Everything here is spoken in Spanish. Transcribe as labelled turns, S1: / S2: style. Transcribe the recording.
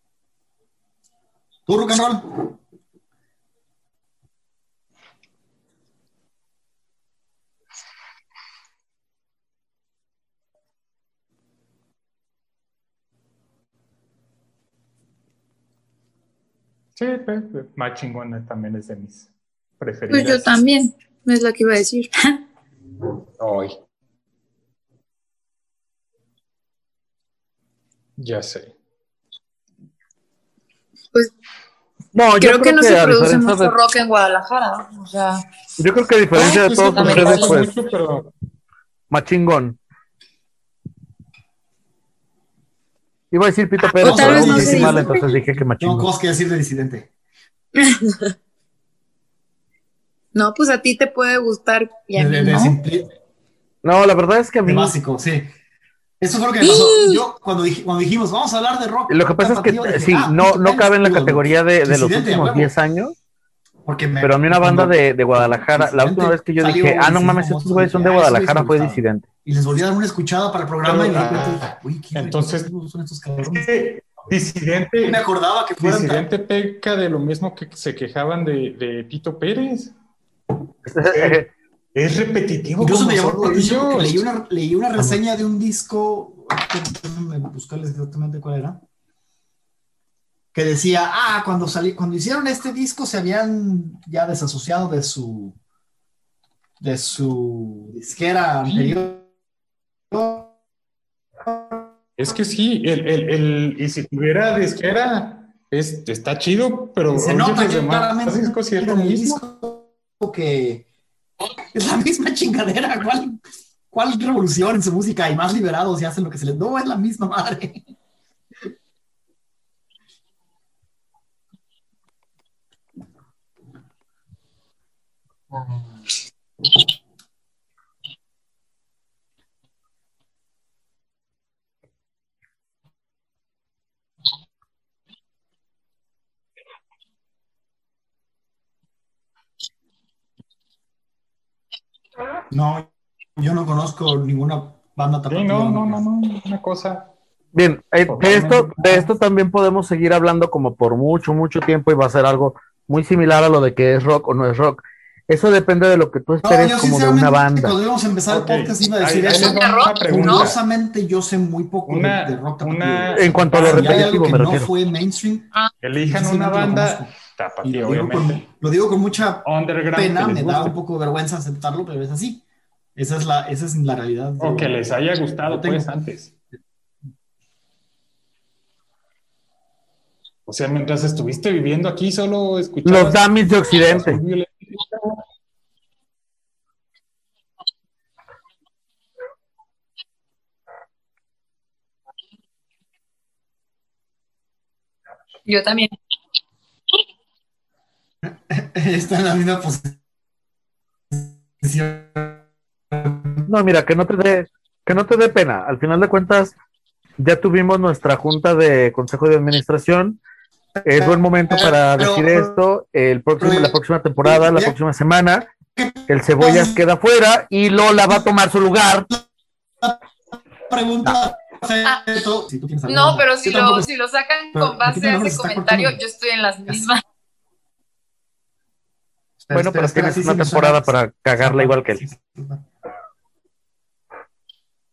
S1: ¿Tú, rock and roll?
S2: Sí, pues, más chingona también es de mis preferidas.
S3: Pues yo también, es lo que iba a decir.
S2: Hoy. Ya sé.
S4: No, yo
S3: creo, que no se
S4: a
S3: produce
S4: diferencia
S3: mucho
S4: de-
S3: rock en Guadalajara. ¿no? O sea,
S4: Yo creo que a diferencia de
S2: Pues,
S4: todos
S2: no me
S4: ustedes,
S2: gusta
S4: pues,
S2: mucho, pero
S4: machingón. Iba a decir Pito Pérez,
S3: Ah, O tal
S4: pero
S3: vez no
S4: dije
S3: se
S4: mal,
S3: dice.
S4: entonces dije que
S1: Tengo
S4: machingón.
S1: cosas que decir de disidente.
S3: no, pues a ti te puede gustar y a
S1: De-
S3: mí
S1: de- de
S3: no.
S1: simple-
S4: No, la verdad es que a
S1: De
S4: mí...
S1: básico, sí. Eso fue lo que me pasó. Yo, cuando, dij- cuando dijimos, vamos a hablar de rock.
S4: Lo que pasa es que
S1: tapatío", dije,
S4: sí,
S1: "Ah,
S4: no,
S1: puta,
S4: no cabe en la
S1: digo,
S4: categoría de, de los
S1: Disidente, a
S4: últimos
S1: huevo.
S4: 10 años,
S1: Porque me-
S4: pero a mí una banda
S1: cuando-
S4: de, de Guadalajara, la
S1: Disidente
S4: última vez que yo
S1: salió
S4: dije, ah, no
S1: y se
S4: mames,
S1: hizo
S4: estos
S1: famoso",
S4: güeyes son de
S1: dije, "Ah, esos güeyes
S4: Guadalajara,
S1: me
S4: fue
S1: gustaban".
S4: disidente.
S1: Y les volví a dar una escuchada para el programa y
S2: Pero-
S1: dije, uy, qué
S2: Entonces-
S1: vergonzosos son estos cabrones.
S2: disidente,
S1: Me acordaba que fueran tan-
S2: disidente peca de lo mismo que se quejaban de, de Tito Pérez. Es repetitivo.
S1: Incluso
S2: como
S1: me llamó la
S2: son
S1: atención porque leí
S2: ellos.
S1: una, leí una reseña de un disco, déjame buscarles exactamente cuál era, que decía, ah, cuando, sali- cuando hicieron este disco se habían ya desasociado de su, de su disquera anterior
S2: Es que sí, el, el, el- y si tuviera disquera, es, está chido, pero
S1: Se
S2: oye,
S1: nota
S2: los
S1: que
S2: demás
S1: claramente
S2: discos sí es lo
S1: el
S2: mismo.
S1: disco que es la misma chingadera. ¿Cuál, cuál revolución en su música? Y más liberados y hacen lo que se les. No, es la misma madre. No, yo no conozco ninguna banda
S2: Sí,
S1: tapatía.
S2: no, no, no, no, una cosa.
S4: Bien, eh, de
S2: Totalmente.
S4: esto, de esto también podemos seguir hablando como por mucho, mucho tiempo y va a ser algo muy similar a lo de que es rock o no es rock. Eso depende de lo que tú
S1: No,
S4: esperes
S1: yo
S4: como de una
S1: sinceramente,
S4: banda.
S1: cuando íbamos a empezar
S2: Ok,
S1: el podcast iba a decir
S2: ahí- ahí
S1: eso.
S2: les va una
S3: ¿No?
S2: pregunta.
S1: Curiosamente, yo sé muy poco de-
S2: Una-
S1: de, rock tapatía.
S2: una-
S4: En cuanto a
S2: Ah,
S4: lo
S2: ya
S1: Si hay algo
S4: repetitivo,
S1: que
S4: me
S1: no
S4: refiero.
S1: fue mainstream,
S2: Elijan
S1: Ese sí
S2: una
S1: no lo
S2: banda,
S1: conozco. y
S2: tapatía,
S1: lo digo,
S2: obviamente.
S1: con, lo digo con mucha
S2: Underground.
S1: pena,
S2: que les
S1: me da
S2: guste.
S1: un poco de vergüenza aceptarlo, pero es así. Esa es la, esa es la realidad. de-
S2: O que les haya gustado,
S1: Yo tengo-
S2: pues, antes. O sea, mientras estuviste viviendo aquí, solo escuchabas...
S4: Los Dummies de Occidente.
S3: Yo también.
S1: Ah, Está en la misma posición.
S4: No, mira, que no te dé, que no te dé pena. Al final de cuentas, ya tuvimos nuestra junta de consejo de administración. Es buen momento para
S1: Pero-
S4: decir esto. El próximo, la próxima temporada, la
S1: Ya-
S4: próxima semana, el cebollas queda fuera y Lola va a tomar su lugar.
S1: Pregunta.
S4: Ah.
S1: Feto, si tú tienes alguna.
S3: No, pero si
S1: Yo tampoco
S3: lo, si lo sacan
S1: Pero,
S3: con
S1: ¿por qué
S3: base a
S1: no nos
S3: ese
S1: está
S3: comentario,
S1: cortando?
S3: yo estoy en las mismas.
S1: sé.
S4: Bueno, pero
S1: Espera, espera,
S4: tienes
S1: sí, sí
S4: una
S1: Este, me
S4: temporada
S1: suena.
S4: para cagarla igual que él.